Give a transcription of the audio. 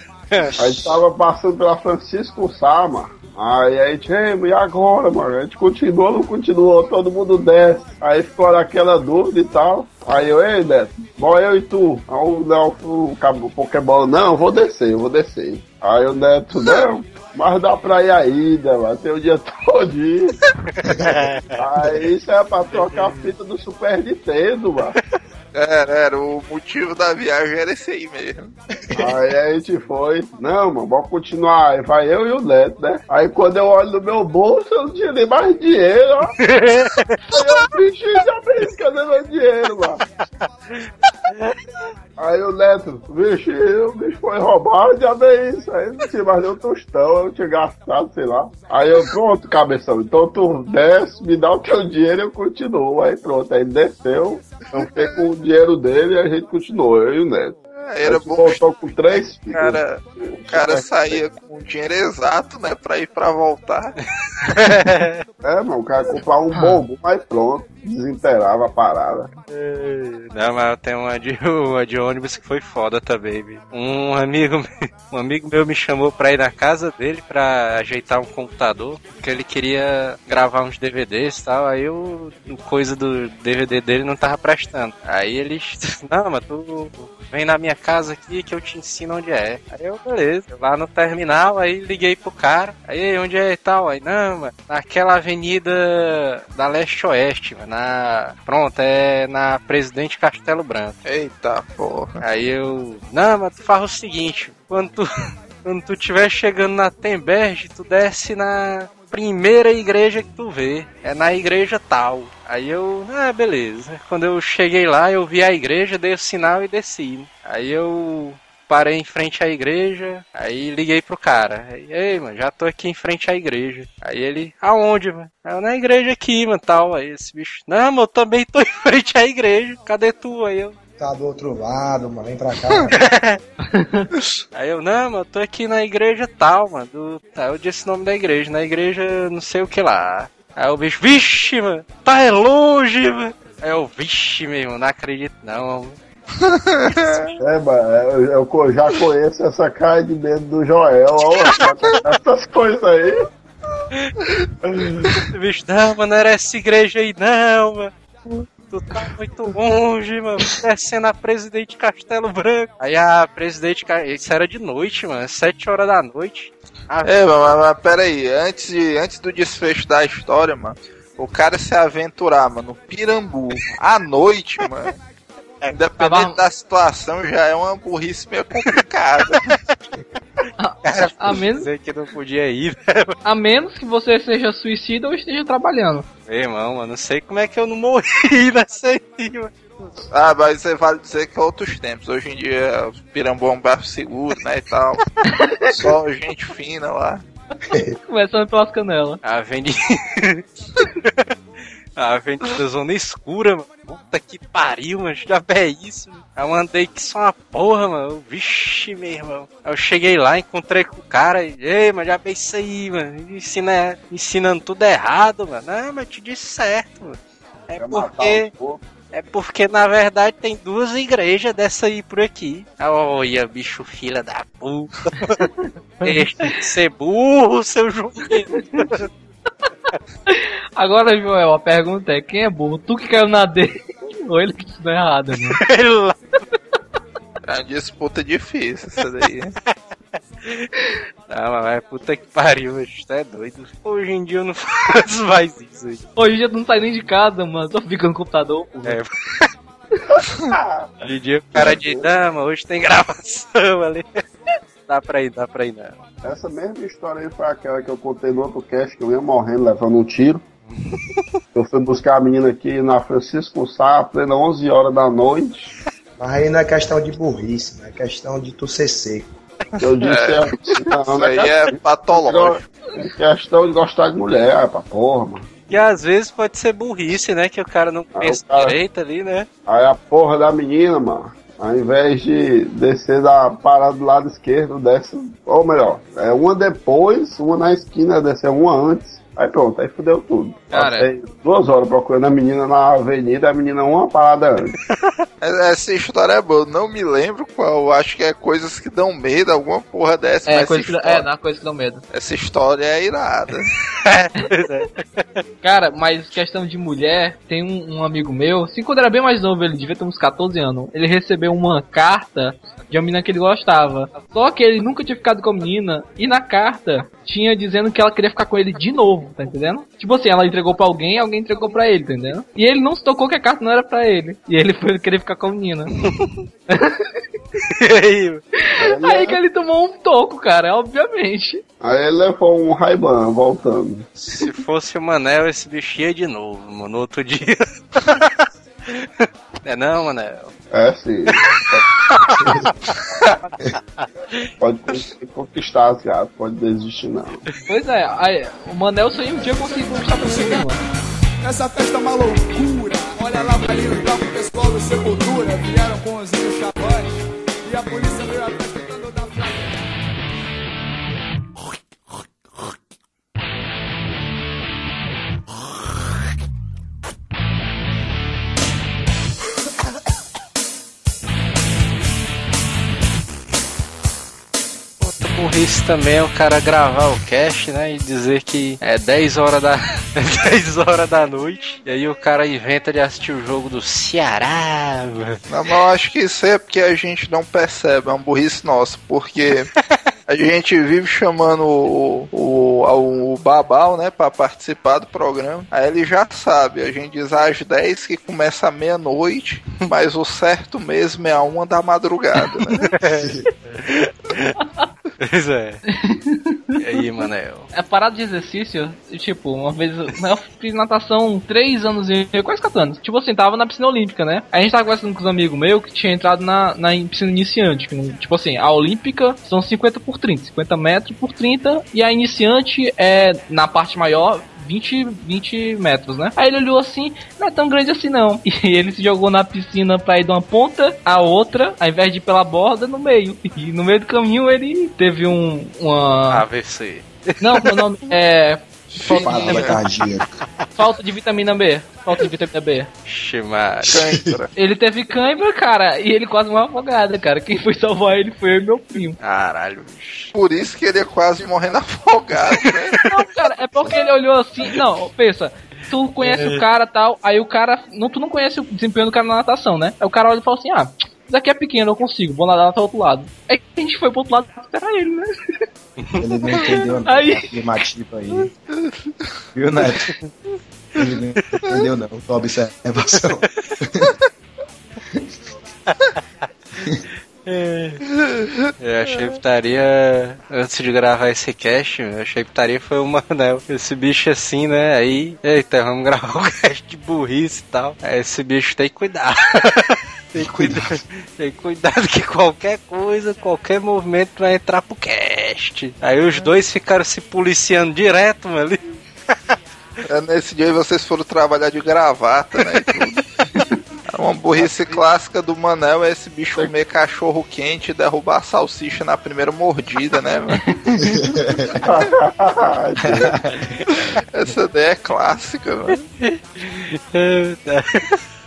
a gente tava passando pela Francisco Sá, mano. Aí a gente, e agora, mano? A gente continua ou não continuou? Todo mundo desce. Aí ficou naquela dúvida e tal. Aí eu, ei, Neto, bom eu e tu. Aí o, não, o, o Pokébola, não, eu vou descer, eu vou descer. Aí o Neto, não, mas dá pra ir ainda, mano, tem o dia todinho. Aí isso é pra trocar a fita do Super Nintendo, mano. Era, era, o motivo da viagem era esse aí mesmo. Aí a gente foi, não, mano, vamos continuar. Aí vai eu e o Neto, né? Aí quando eu olho no meu bolso, eu não tinha nem mais dinheiro, ó. Aí eu, bicho, já pensei cadê meu dinheiro, mano? Aí o Neto, bicho, o bicho foi roubado, já vem isso. Aí não tinha mais nenhum tostão, eu tinha gastado, sei lá. Aí eu, pronto, cabeção, então tu desce, me dá o teu dinheiro e eu continuo. Aí pronto, aí desceu, eu fiquei com o dinheiro dele a gente continuou, eu e o Neto. Era Aí bom voltou com três O cara, o cara saía com o dinheiro exato, né, pra ir pra voltar. É, mano, o cara comprar um bobo, mas pronto, desinterava a parada. Não, mas tem uma de, uma de ônibus que foi foda também. Um amigo, meu- um amigo meu me chamou pra ir na casa dele pra ajeitar um computador, porque ele queria gravar uns DVDs e tal, aí o o coisa do DVD dele não tava prestando. Aí ele, não, mas tu vem na minha casa aqui que eu te ensino onde é. Aí eu, beleza, lá no terminal, aí liguei pro cara, aí onde é e tal, aí não, mano, naquela avenida da leste-oeste, mano, na, pronto, é na Presidente Castelo Branco. Eita porra. Aí eu, não, mas tu faz o seguinte, quando tu, quando tu estiver chegando na Temberge, tu desce na primeira igreja que tu vê, é na igreja tal. Aí eu, ah, beleza. Quando eu cheguei lá, eu vi a igreja, dei o sinal e desci. Aí eu parei em frente à igreja, aí liguei pro cara. Aí, Ei, mano, já tô aqui em frente à igreja. Aí ele, aonde, mano? Eu, na igreja aqui, mano, tal. Aí esse bicho, não, mano, eu também tô em frente à igreja. Cadê tu? Aí eu, Tá do outro lado, mano. Vem pra cá. Aí eu, não, mano, eu tô aqui na igreja tal, mano. Do... Aí eu disse o nome da igreja, na igreja não sei o que lá. Aí o bicho, vixe, mano, tá é longe, mano. Aí eu, vixe, meu irmão, não acredito não. mano. É, mano, eu, eu já conheço essa cara de medo do Joel, ó, essas coisas aí. Bicho, não, mano, não era essa igreja aí não, mano. Tu tá muito longe, mano. Descendo a Presidente Castelo Branco. Aí a Presidente. Isso era de noite, mano. Sete horas da noite. A É, mas, mas pera aí, antes, de, antes do desfecho da história, mano, o cara se aventurar, mano, no Pirambu, à noite, mano, independente da situação, já é uma burrice meio complicada. A menos, que não podia ir, né? a menos que você seja suicida ou esteja trabalhando. Meu irmão, mano, não sei como é que eu não morri nessa aí, mano. Ah, mas você vale dizer que é outros tempos. Hoje em dia, o Pirambu é um braço seguro, né, e tal. Só gente fina lá. Começando pelas canelas. A avenida. A avenida zona escura, mano. Puta que pariu, mano. Já é isso. mano. Aí eu andei que só uma porra, mano. Vixe, meu irmão. Aí eu cheguei lá, encontrei com o cara e, ei, mas já bem isso aí, mano. Ensina, ensinando tudo errado, mano. Não, mas eu te disse certo, mano. É Quer matar porque. um pouco. É porque, na verdade, tem duas igrejas dessa aí por aqui. Olha, bicho, filha da puta. Deixa de ser burro, seu jumento. Agora, Joel, a pergunta é: quem é burro? Tu que caiu na dele ou ele que estudou errado, né? É uma disputa difícil essa daí. Ah, mas vai, puta que pariu, bicho, tu é doido. Hoje em dia eu não faço mais isso aí. Hoje em dia tu não sai nem de casa, mano. Só fica no computador, pô. É. Hoje em dia o cara diz, não, mas hoje tem gravação ali. Dá pra ir, dá pra ir, não. Essa mesma história aí foi aquela que eu contei no outro cast, que eu ia morrendo, levando um tiro. Eu fui buscar a menina aqui na Francisco Sá, plena 11 horas da noite. Mas aí não é questão de burrice, não é questão de tu ser seco. Eu disse, é, não, Isso não aí é é patológico. questão de gostar de mulher, é pra porra, mano. E às vezes pode ser burrice, né? Que o cara não pensa cara- direito ali, né? Aí a porra da menina, mano, ao invés de descer da parada do lado esquerdo, desce. Ou melhor, é uma depois, uma na esquina, descer uma antes. Aí pronto, aí fudeu tudo. Cara. Passei duas horas procurando a menina na avenida, a menina uma parada antes. Essa história é boa, não me lembro qual. Acho que é coisas que dão medo, alguma porra dessa. É, mas coisa essa, que, história, é, dá coisa que dá medo. essa história é irada. Cara, mas questão de mulher, tem um, um amigo meu, assim, quando era bem mais novo, ele devia ter uns 14 anos, ele recebeu uma carta de uma menina que ele gostava. Só que ele nunca tinha ficado com a menina, e na carta tinha dizendo que ela queria ficar com ele de novo, tá entendendo? Tipo assim, ela entregou pra alguém, alguém entregou pra ele, tá entendendo? E ele não se tocou que a carta não era pra ele. E ele foi querer ficar com a menina. Aí, Aí que ele tomou um toco, cara, obviamente. Aí ele levou um Raiban voltando. se fosse o Manel, esse bicho ia de novo, mano, no outro dia. É não, Manel? É sim. pode conquistar as gatas, pode desistir não. Pois é, aí, o Manel só ia um dia conseguir conquistar pra menina, mano. Essa festa é uma loucura. Olha lá, ali tá o pessoal do Sepultura. Vieram com os chavões. E a polícia veio atrás Outra burrice também é o cara gravar o cast, né? E dizer que é 10 horas da. 10 horas da noite. E aí o cara inventa de assistir o jogo do Ceará, mano. Não, mas eu acho que isso é porque a gente não percebe, é uma burrice nossa, porque a gente vive chamando o, o, o Babal, né, pra participar do programa. Aí ele já sabe, a gente diz às 10 que começa à meia-noite, mas o certo mesmo é a uma da madrugada, né? Pois é. E aí, Manel? É parada de exercício, tipo, uma vez eu eu fiz natação três anos e quase quatro anos. Tipo assim, tava na piscina olímpica, né? A gente tava conversando com os amigos meus que tinha entrado na, na piscina iniciante. tipo assim, a olímpica são 50 por 30, 50 metros por 30, e a iniciante é na parte maior. 20, 20 metros, né? Aí ele olhou assim, não é tão grande assim não. E ele se jogou na piscina pra ir de uma ponta à outra, ao invés de ir pela borda, no meio. E no meio do caminho ele teve um, uma. AVC. Não, meu nome é. Falta de, cardíaca. falta de vitamina B. Falta de vitamina B. Cãibra. Ele teve cãibra, cara, e ele quase morreu afogado, cara. Quem foi salvar ele foi eu e meu primo. Caralho, bicho. Por isso que ele é quase morrendo afogado, né? Não, cara, é porque ele olhou assim. Não, pensa. Tu conhece o cara tal, aí o cara. Não, tu não conhece o desempenho do cara na natação, né? Aí o cara olha e fala assim: ah, isso aqui é pequeno, eu consigo, vou nadar até o outro lado. Aí a gente foi pro outro lado pra esperar ele, né? Ele não entendeu não, Aí- a afirmativa aí. Viu, Neto? Ele não entendeu não, tua observação. Eu achei que estaria. Antes de gravar esse cast, eu achei que estaria foi o Manel. Esse bicho assim, né? Aí, eita, vamos gravar o cast de burrice e tal. Aí esse bicho tem que cuidar. tem que cuidar. Tem que cuidar que qualquer coisa, qualquer movimento vai entrar pro cast. Aí os dois ficaram se policiando direto, mano. ali. É, nesse dia vocês foram trabalhar de gravata, né? É Uma burrice clássica do Manel é esse bicho comer cachorro quente e derrubar a salsicha na primeira mordida, né, mano? Essa ideia é clássica, mano.